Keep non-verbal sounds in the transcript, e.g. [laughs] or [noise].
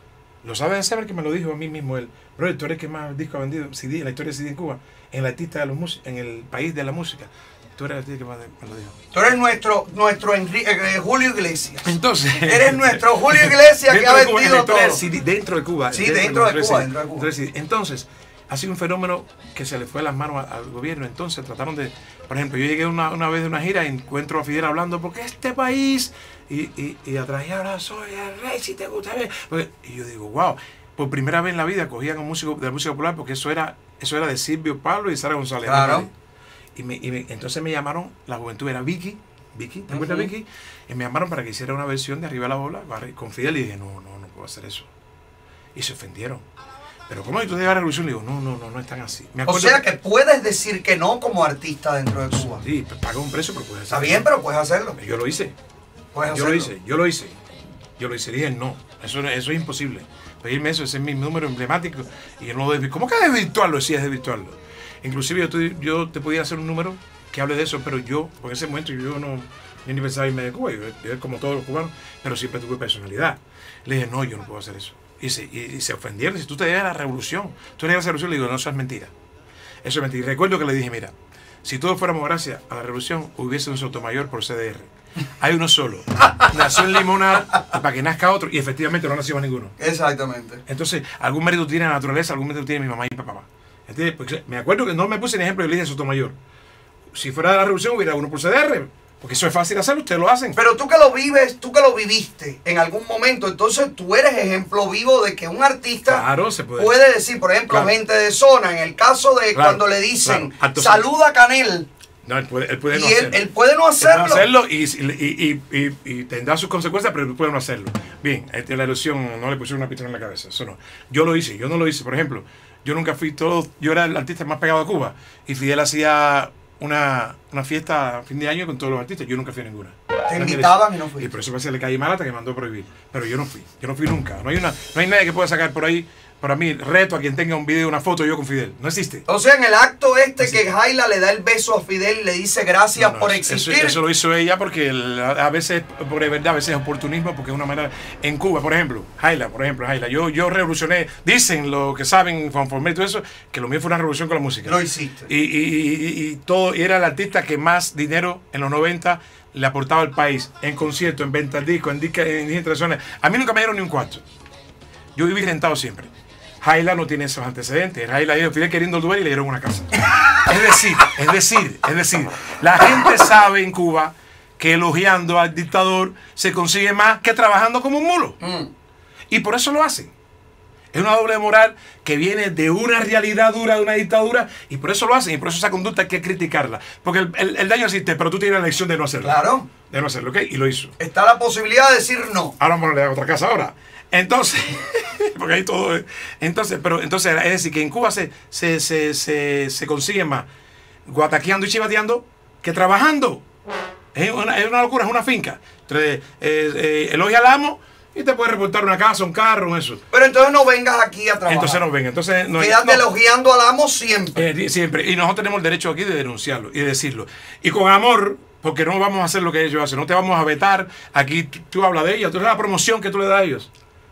Lo saben saber que me lo dijo a mí mismo él. Bro, tú eres el que más disco ha vendido CD en la historia del CD en Cuba, en el artista de los en el país de la música. Tú eres el artista que más me lo dijo. Tú eres nuestro, nuestro Enri- eh, Julio Iglesias. Entonces. Eres nuestro [laughs] Julio Iglesias que ha Cuba, vendido del todo. CD, dentro de Cuba. Sí, dentro de Cuba, dentro de Cuba. Entonces, ha sido un fenómeno que se le fue las manos al gobierno. Entonces, trataron de. Por ejemplo, yo llegué una, una vez de una gira y encuentro a Fidel hablando, porque este país. Y, y, y atrás, y ahora soy el rey, si te gusta. Porque- Y yo digo, wow. Por primera vez en la vida cogían a un músico de la música popular, porque eso era, eso era de Silvio Pablo y Sara González. Claro. ¿no? Y, me, y me- entonces me llamaron, la juventud era Vicky, Vicky, ¿te acuerdas. Vicky? Y me llamaron para que hiciera una versión de Arriba la Bola con Fidel y dije, no, no, no puedo hacer eso. Y se ofendieron. Pero ¿cómo tú llevar la revolución? Le digo, no, no, no, no es tan así. Me O sea que puedes decir que no como artista dentro de Cuba. Sí, paga un precio, pero puedes Está hacerlo. bien, pero puedes hacerlo. Yo lo hice. Puedes Yo hacerlo. lo hice, yo lo hice. Yo lo hice. Dije, no, eso, eso es imposible. Pedirme eso, ese es mi número emblemático. Y yo no lo ¿Cómo que desvirtuarlo? Sí, es desvirtuarlo. Inclusive yo te, yo te podía hacer un número que hable de eso, pero yo, por ese momento yo no yo ni pensaba irme de Cuba, yo, yo como todos los cubanos, pero siempre tuve personalidad. Le dije, no, yo no puedo hacer eso. Y se, y, se ofendieron. Si tú te llegas a la revolución, tú llegas a la revolución, le digo, no, eso es mentira. Eso es mentira. Y recuerdo que le dije, mira, si todos fuéramos gracias a la revolución, hubiese un Sotomayor por CDR. Hay uno solo. Nació en Limonar para que nazca otro. Y efectivamente no nació más ninguno. Exactamente. Entonces, algún mérito tiene la naturaleza, algún mérito tiene mi mamá y mi papá. ¿Entiendes? Porque me acuerdo que no me puse en ejemplo y le dije Sotomayor. Si fuera de la revolución hubiera uno por CDR. Porque eso es fácil hacerlo, ustedes lo hacen. Pero tú que lo vives, tú que lo viviste en algún momento, entonces tú eres ejemplo vivo de que un artista Claro, se puede. puede decir, por ejemplo, Claro. gente de zona, en el caso de Claro, cuando le dicen, saluda a Canel, No, él puede, él puede y no él, hacerlo. él puede no Él puede hacerlo. hacerlo y, y, y, tendrá sus consecuencias, pero él puede no hacerlo. Bien, la ilusión no le pusieron una pistola en la cabeza, eso no. Yo lo hice, yo no lo hice. Por ejemplo, yo nunca fui todo, yo era el artista más pegado a Cuba y Fidel hacía una, una fiesta a fin de año con todos los artistas, yo nunca fui a ninguna. Te invitaban y no Y fuiste. por eso parece que le caí mal hasta que mandó a prohibir. Pero yo no fui, yo no fui nunca. No hay, una, no hay nadie que pueda sacar por ahí, para mí, reto a quien tenga un video, una foto yo con Fidel. No existe. O sea, en el acto este que Jaila le da el beso a Fidel le dice gracias No, no, por eso- existir. Eso, lo hizo ella porque el- a veces, por verdad, a veces es oportunismo, porque es una manera. En Cuba, por ejemplo, Jaila, por ejemplo, Jaila, yo, yo revolucioné, dicen lo que saben, conforme y todo eso, que lo mío fue una revolución con la música. Lo hiciste. Y, y- y- y todo, y era el artista que más dinero en los 90 le aportaba al país, en concierto, en venta de disco, en discos, en distintas razones. A mí nunca me dieron ni un cuarto. Yo viví rentado siempre. Jaila no tiene esos antecedentes. Jaila Fidel queriendo el duelo y le dieron una casa. [laughs] Es decir, es decir, es decir, la gente sabe en Cuba que elogiando al dictador se consigue más que trabajando como un mulo. Mm. Y por eso lo hacen. Es una doble moral que viene de una realidad dura de una dictadura y por eso lo hacen y por eso esa conducta hay que criticarla. Porque el, el- el daño existe, pero tú tienes la elección de no hacerlo. Claro. De no hacerlo, ¿ok? Y lo hizo. Está la posibilidad de decir no. Ahora vamos a a otra casa ahora. Entonces, [laughs] porque ahí todo es- Entonces, pero entonces es decir que en Cuba se, se, se, se, se consigue más guataqueando y chivateando que trabajando. Es una, es una locura, es una finca. Entonces, eh, eh, elogia al amo y te puede reportar una casa, un carro, un eso. Pero entonces no vengas aquí a trabajar. Entonces nos ven. Entonces no, Quédate no. elogiando al amo siempre. Eh, siempre. Y nosotros tenemos el derecho aquí de denunciarlo y de decirlo. Y con amor, porque no vamos a hacer lo que ellos hacen. No te vamos a vetar. Aquí tú, tú hablas de ellos. Tú la promoción que tú le das a ellos.